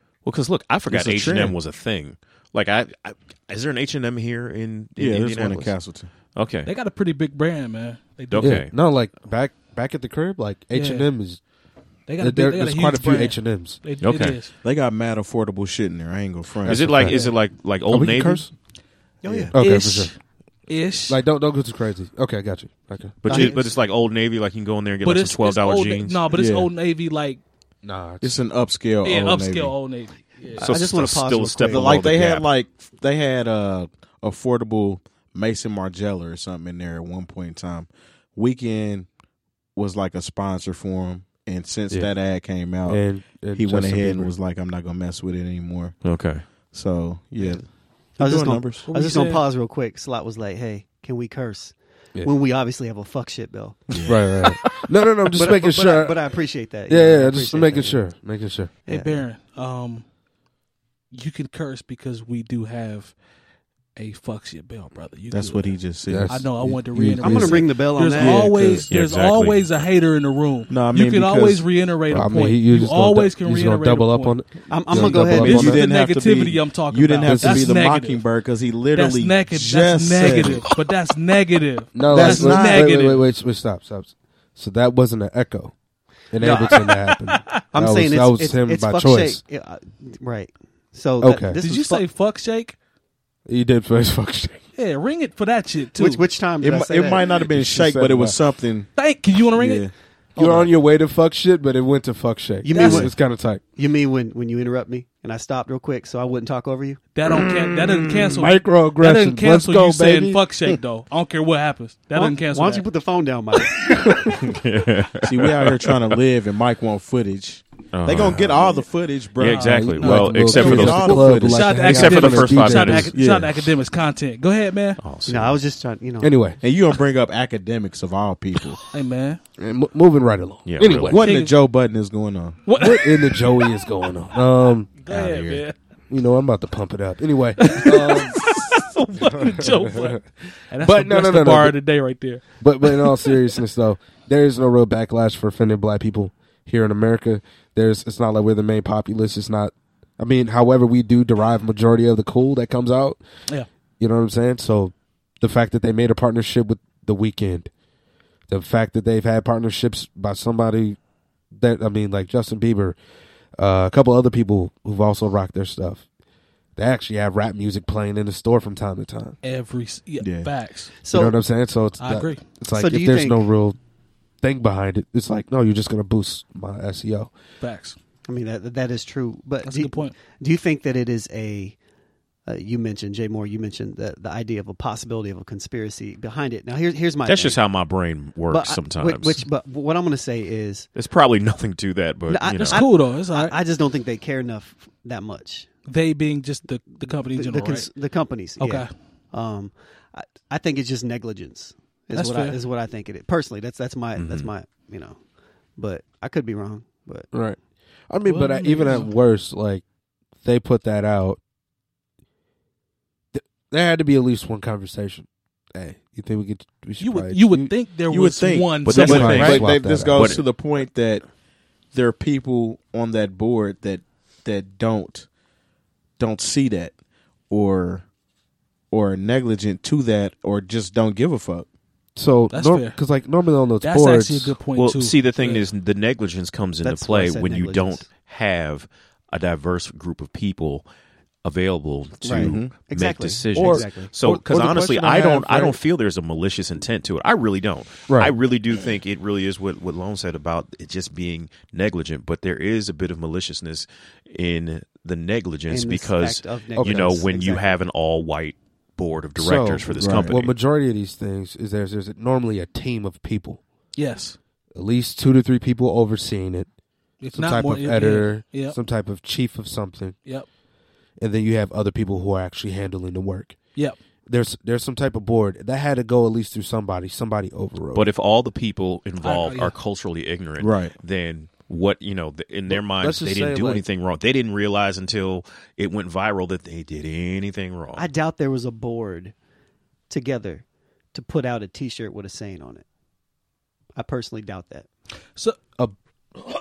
Well, because look, I forgot It's a H and M trend. was a thing. Like, I, I is there an H and M here in, in Yeah, there's one in Indianapolis? Castleton. okay, They got a pretty big brand, man. They do. Okay. Yeah, no, like back back at the crib, like H and M is They got a there, big, they got there's a huge quite a few brand. H and M's. It, it Okay. is. They got mad affordable shit in there. I ain't gonna front. is it like is it like like Oh, Old we can Navy? curse? Oh yeah, Okay, ish, for sure. Ish. Like don't don't go too crazy. Okay, I got you. Okay, but I you, mean, but it's like Old Navy. Like you can go in there and get but like it's some twelve dollar it's Old jeans. Na- no, but it's Yeah. Old Navy, like nah, it's, It's an upscale. yeah, Old upscale Navy. Old Navy. Yeah. So I just wanna still pause a real step quick. below like the they had gap. like they had uh affordable Mason Margiela or something in there at one point in time. Weekend was like a sponsor for him, and since Yeah. that ad came out, and, and he went Justin ahead Bieber. and was like, "I'm not gonna mess with it anymore." okay. So I yeah, was Doing just gonna, numbers. I What was we just gonna said. pause real quick. Slot was like, "Hey, can we curse?" Yeah. When we obviously have a fuck shit bill. right, right, right. No, no, no. I'm Just but, making but, sure. I, but I appreciate that. you know, yeah, I yeah. Just appreciate making that. sure, making sure. Hey Yeah. Baron, um, you can curse because we do have a fuck shit bill, brother. You that's good. what he just said. That's- I know. I You- wanted to you- reiterate. I'm gonna Is- ring the bell on There's that. all- always 'cause- Yeah, there's exactly. always a hater in the room. No, I you mean, can because- always reiterate a I point. mean, he, you just gonna always du- can he's gonna reiterate. double a up on point. it. I'm, I'm gonna Yeah, go ahead. double and This up is on it. You the didn't have to negativity be- I'm talking You didn't about. have to that's be the negative. mockingbird because he That's literally negative. That's just said it. negative. But that's negative. No, that's wait, wait, negative. Wait, wait, wait, wait, stop, stop. So that wasn't an echo in No, Ableton that happened. I'm that saying was, it's, that was it's, him it's by fuck choice. shake. Yeah, uh, right. So that- Okay. this Did was you fuck- say fuck shake? He did for his fuck shake. Yeah, ring it for that shit too. which which time It, did I mi- say it that? might not have been She shake, said but it what? was something. Thank you. You want to ring Yeah. it? You're on your way to fuck shit, but it went to fuck shake. You mean it's, what- it's kind of tight. You mean when when you interrupt me and I stopped real quick so I wouldn't talk over you? That don't can- that doesn't cancel. Microaggressions. That doesn't cancel Let's go, you saying baby. fuck shake though. I don't care what happens. That Why- doesn't cancel. Why don't that. you put the phone down, Mike? See, we out here trying to live, and Mike want footage. Oh, They gonna get all the footage, bro. Yeah, exactly. Nah, well, you- except for you those. know, All club footage. would Shout out to to hang out Except for with the a first DJ. five Shout out, minutes. to, ac- shout out to academics content. Go ahead, man. Oh, see. no, I was just trying. You know. Anyway, And you gonna bring up academics of all people. Hey, man. and mo- moving right along. Yeah, anyway, really. what in the Chicken- Joe Button is going on? What? what in the Joey is going on? Um, Go ahead, man. you know, I'm about to pump it up. Anyway, um, Fucking joke, but- And that's But the, no, that's the no, no, no, bar but- of the day right there. But but in all seriousness, though, there is no real backlash for offending black people here in America. There's it's not like we're the main populace. It's not. I mean, however, we do derive majority of the cool that comes out. Yeah. You know what I'm saying? So the fact that they made a partnership with The Weeknd, the fact that they've had partnerships by somebody that I mean, like Justin Bieber, uh, a couple other people who've also rocked their stuff. They actually have rap music playing in the store from time to time. Every s- yeah, Yeah. facts. So you know what I'm saying? So it's I that- agree. It's like So do if you there's think- no real thing behind it, it's like no, you're just gonna boost my E SEO. Facts. I mean that that is true. But That's a do, good point. Do you think that it is a uh, you mentioned, Jay Moore, you mentioned the, the idea of a possibility of a conspiracy behind it. Now, here's here's my That's thing. just how my brain works But I- sometimes. Which, but what I'm going to say is, There's probably nothing to that, but No, I- you know, that's It's cool though. It's all right. I just don't think they care enough that much. they being just the the company in The, general. the cons- the companies, yeah. Okay. Um, I, I think it's just negligence. Is That's what I, fair. is what I think it is. Personally, that's that's my that's Mm-hmm. my you know, but I could be wrong. But Right. I mean, but Well, I, even yeah. at worst, like they put that out. Th- there had to be at least one conversation. Hey, you think we could? We should You would probably- you would think there you would was think, one. but that's the but, thing. but Swap they- that this out. goes But- to the point that there are people on that board that that don't don't see that or or are negligent to that or just don't give a fuck. So That's fair. because like normally on those that's boards, actually a good point well, too. see, the thing Yeah. is, the negligence comes into That's why I play said when you negligence. don't have a diverse group of people available to Right. Mm-hmm. make Exactly. decisions. Or- Exactly. So, or- because or the honestly, question I I don't, have, I don't right? feel there's a malicious intent to it. I really don't. Right. I really do think it really is what what Lone said about it just being negligent, but there is a bit of maliciousness in the negligence In this because fact of you know negligence. when you Exactly. have an all white board of directors So, for this right. company. Well, majority of these things is there's there's normally a team of people, yes, at least two to three people overseeing it, if some not type more, of yeah, editor, Yeah, yep, some type of chief of something, yep, and then you have other people who are actually handling the work. yep. There's there's some type of board that had to go at least through somebody. Somebody overrode. But if all the people involved yeah. are culturally ignorant, Right. then what you know th- in their minds let's just they didn't say, do like- anything wrong. They didn't realize until it went viral that they did anything wrong. I doubt there was a board together to put out a T-shirt with a saying on it. I personally doubt that. So A